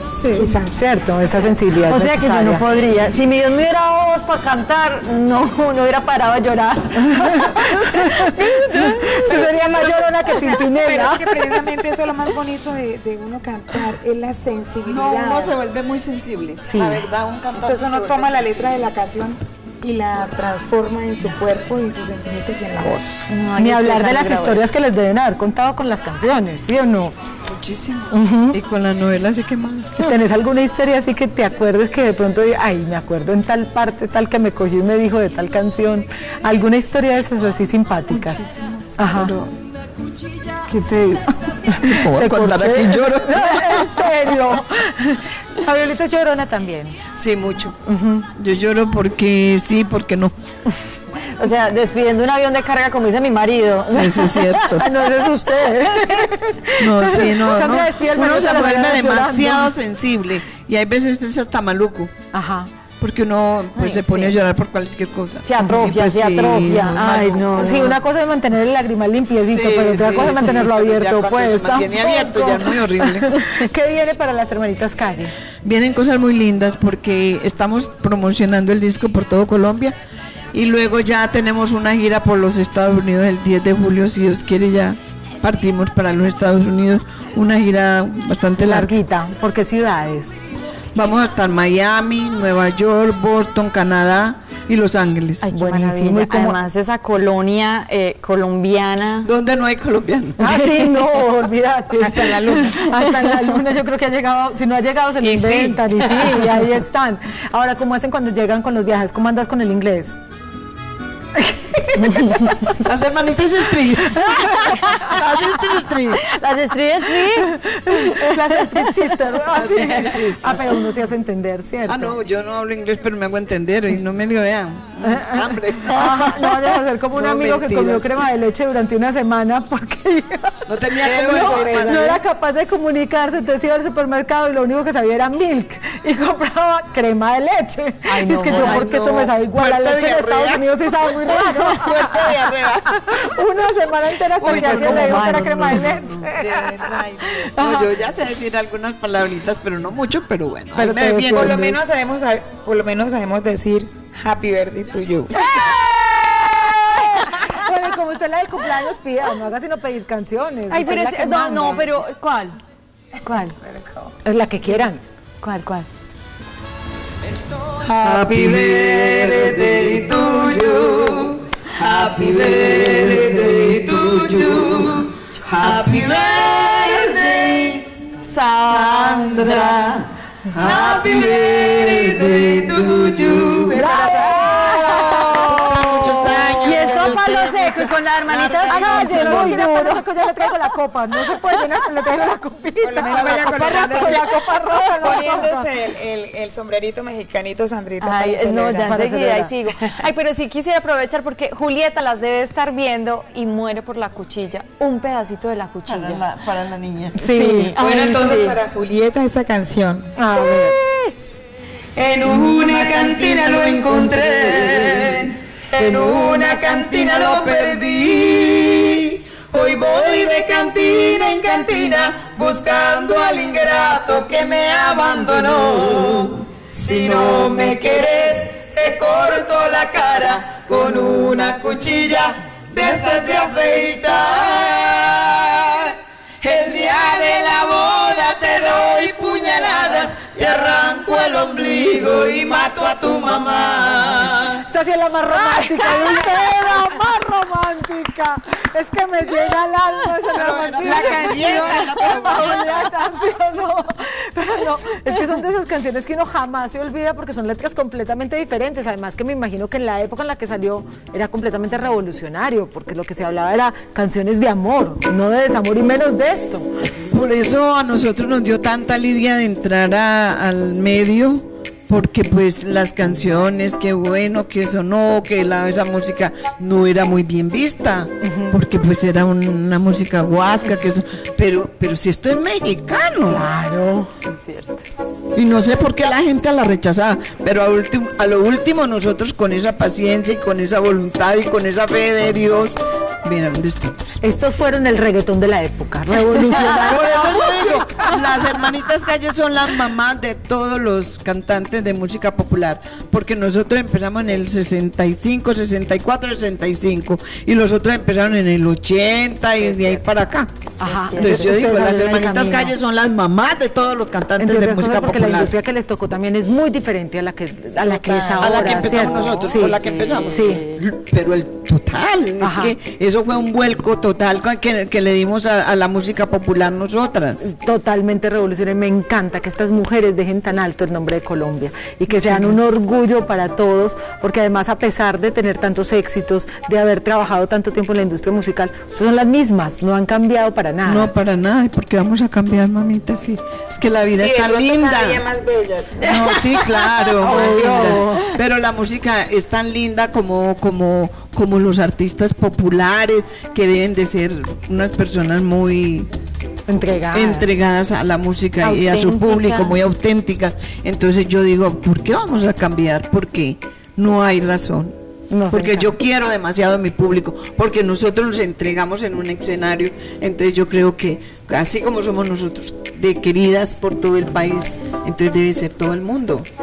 Quizás. Cierto, esa sensibilidad O sea que yo no podría. Si mi Dios me diera voz para cantar, no, no hubiera parado a llorar. Sí, sería más llorona que Pero Pimpinela. es que precisamente eso es lo más bonito de, de uno cantar, es la sensibilidad. No, uno se vuelve muy sensible. Sí. La verdad, un cantante Entonces uno toma la letra de la canción y la transforma en su cuerpo y sus sentimientos y en la voz. Ni hablar de las historias que les deben haber contado con las canciones, ¿sí o no? Muchísimo. Y con la novela, sé que más. Si tenés alguna historia así que te acuerdes que de pronto, ay, me acuerdo en tal parte, tal que me cogió y me dijo de tal canción, alguna historia de esas así simpáticas. Ajá. ¿Qué te digo? ¿Cómo voy a Te contar aquí lloro? en serio. Fabiolita llorona también. Sí, mucho. Yo lloro porque sí, porque no. O sea, despidiendo un avión de carga, como dice mi marido. Sí, Eso es cierto. No, ese es usted. No, sí, no, Sandra no. Uno se la vuelve demasiado llorando. sensible y hay veces es hasta maluco Ajá. Porque uno pues se pone a llorar por cualquier cosa. Se atrofia, pues, se sí, atrofia. Ay, maluco. no. Sí, una cosa es mantener el lagrimal limpiecito, Sí, pero otra sí, cosa es mantenerlo ya abierto, cuando pues. se mantiene abierto ya es tampoco. muy horrible. ¿Qué viene para las hermanitas calle? Vienen cosas muy lindas porque estamos promocionando el disco por todo Colombia y luego ya tenemos una gira por los Estados Unidos el 10 de julio, si Dios quiere ya partimos para los Estados Unidos, una gira bastante larga. Larguita, ¿por qué ciudades? Vamos a estar Miami, Nueva York, Boston, Canadá y Los Ángeles. Ay, qué Buenísimo, y como- Además, esa colonia eh, colombiana. ¿Dónde no hay colombianos? Ah, sí, no, olvídate. Hasta en la luna. Hasta en la luna, yo creo que ha llegado, si no ha llegado se lo Y sí. inventan, y sí, y ahí están. Ahora, ¿cómo hacen cuando llegan con los viajes? ¿Cómo andas con el inglés? Las hermanitas Street. Las Street Street. Las estrellas, sí. Las Street Sisters. Ah, Las sí. Street Sisters. Ah, pero uno se hace entender, ¿cierto? Ah, no, yo no hablo inglés, pero me hago entender y no me lo vean. Hambre. Ajá, no vayas a ser como un No, amigo que comió crema de leche durante una semana porque No tenía no, decir no era capaz de comunicarse, entonces iba al supermercado y lo único que sabía era milk y compraba crema de leche. Ay, y es que yo, porque esto me sabe igual, la Muerte leche de diarrea. Estados Unidos sí sabe muy raro. Diarrea. una semana entera hasta Uy, que alguien le dijo que era malo, crema no. de leche. De verdad, ay, Dios. No, yo ya sé decir algunas palabritas, pero no mucho, pero bueno. ahí Pero me te defiendo. Por lo menos sabemos, por lo menos sabemos decir Happy Birthday to you. Bueno, y como usted la del cumpleaños pida, no haga sino pedir canciones. Ay, pero es no, manda. no, pero ¿cuál? ¿Cuál? Es la que quieran. ¿Cuál, cuál? Happy birthday to you. Happy birthday to you. Happy birthday, Sandra. Happy birthday to you. Con las hermanitas Ay, no, calle, no, ¿no? mira, por eso que yo le traigo la copa. No se puede llenar, le traigo la copita. Por lo menos vaya la copa roja, la copa roja, la poniéndose el, el, el sombrerito mexicanito, Sandrita. Ay, no, ya enseguida ahí sigo. Ay, pero sí quisiera aprovechar porque Julieta las debe estar viendo y muere por la cuchilla. Un pedacito de la Para cuchilla. la, para la niña. Sí. Bueno, Ay, entonces sí. para Julieta esta canción. A ver. En una cantina lo encontré, en una cantina lo perdí. Hoy voy de cantina en cantina buscando al ingrato que me abandonó. Si no me quieres, te corto la cara con una cuchilla de esas de afeitar. Y mato a tu mamá. Esta sí es la más romántica de usted, la más romántica. Es que me llega al alma esa romántica. la canción, ¿sí o no? Pero no, es que son de esas canciones que uno jamás se olvida porque son letras completamente diferentes. Además que me imagino que en la época en la que salió era completamente revolucionario, porque lo que se hablaba era canciones de amor, no de desamor y menos de esto. Por eso a nosotros nos dio tanta lidia de entrar a- al medio, porque pues las canciones, qué bueno que sonó, que la, esa música no era muy bien vista, porque pues era un- una música guasca, que eso, pero, pero si esto es mexicano. Claro. Y no sé por qué la gente la rechazaba, pero a lo último nosotros con esa paciencia y con esa voluntad y con esa fe de Dios, mira dónde estamos. Estos fueron el reggaetón de la época, revolucionario. Las hermanitas calles son las mamás de todos los cantantes de música popular, porque nosotros empezamos en el 65, 64, 65 y los otros empezaron en el 80 y de ahí para acá. Ajá. Entonces yo digo, las hermanitas calles son las mamás de todos los cantantes de música cosas, porque la popular. industria que les tocó también es muy diferente a la que a la que es Total. ahora. a la que empezamos ¿cierto? nosotros, Sí, con la que empezamos. Sí. Pero el total, Ajá. es que eso fue un vuelco total que, que le dimos a, a la música popular nosotras. Totalmente revolucionario. Me encanta que estas mujeres dejen tan alto el nombre de Colombia y que sean un orgullo para todos, porque además a pesar de tener tantos éxitos, de haber trabajado tanto tiempo en la industria musical, son las mismas, no han cambiado para nada. No, para nada, porque vamos a cambiar, mamita, sí. Es que la vida Sí, está linda. más bellas. No, sí, claro, muy Obvio. lindas. Pero la música es tan linda como, como, como los artistas populares, que deben de ser unas personas muy Entregada. entregadas a la música y a su público, muy auténticas. Entonces yo digo, ¿por qué vamos a cambiar? Porque no hay razón. Nos porque encanta. yo quiero demasiado a mi público, porque nosotros nos entregamos en un escenario, entonces yo creo que así como somos nosotros de queridas por todo el país, entonces debe ser todo el mundo.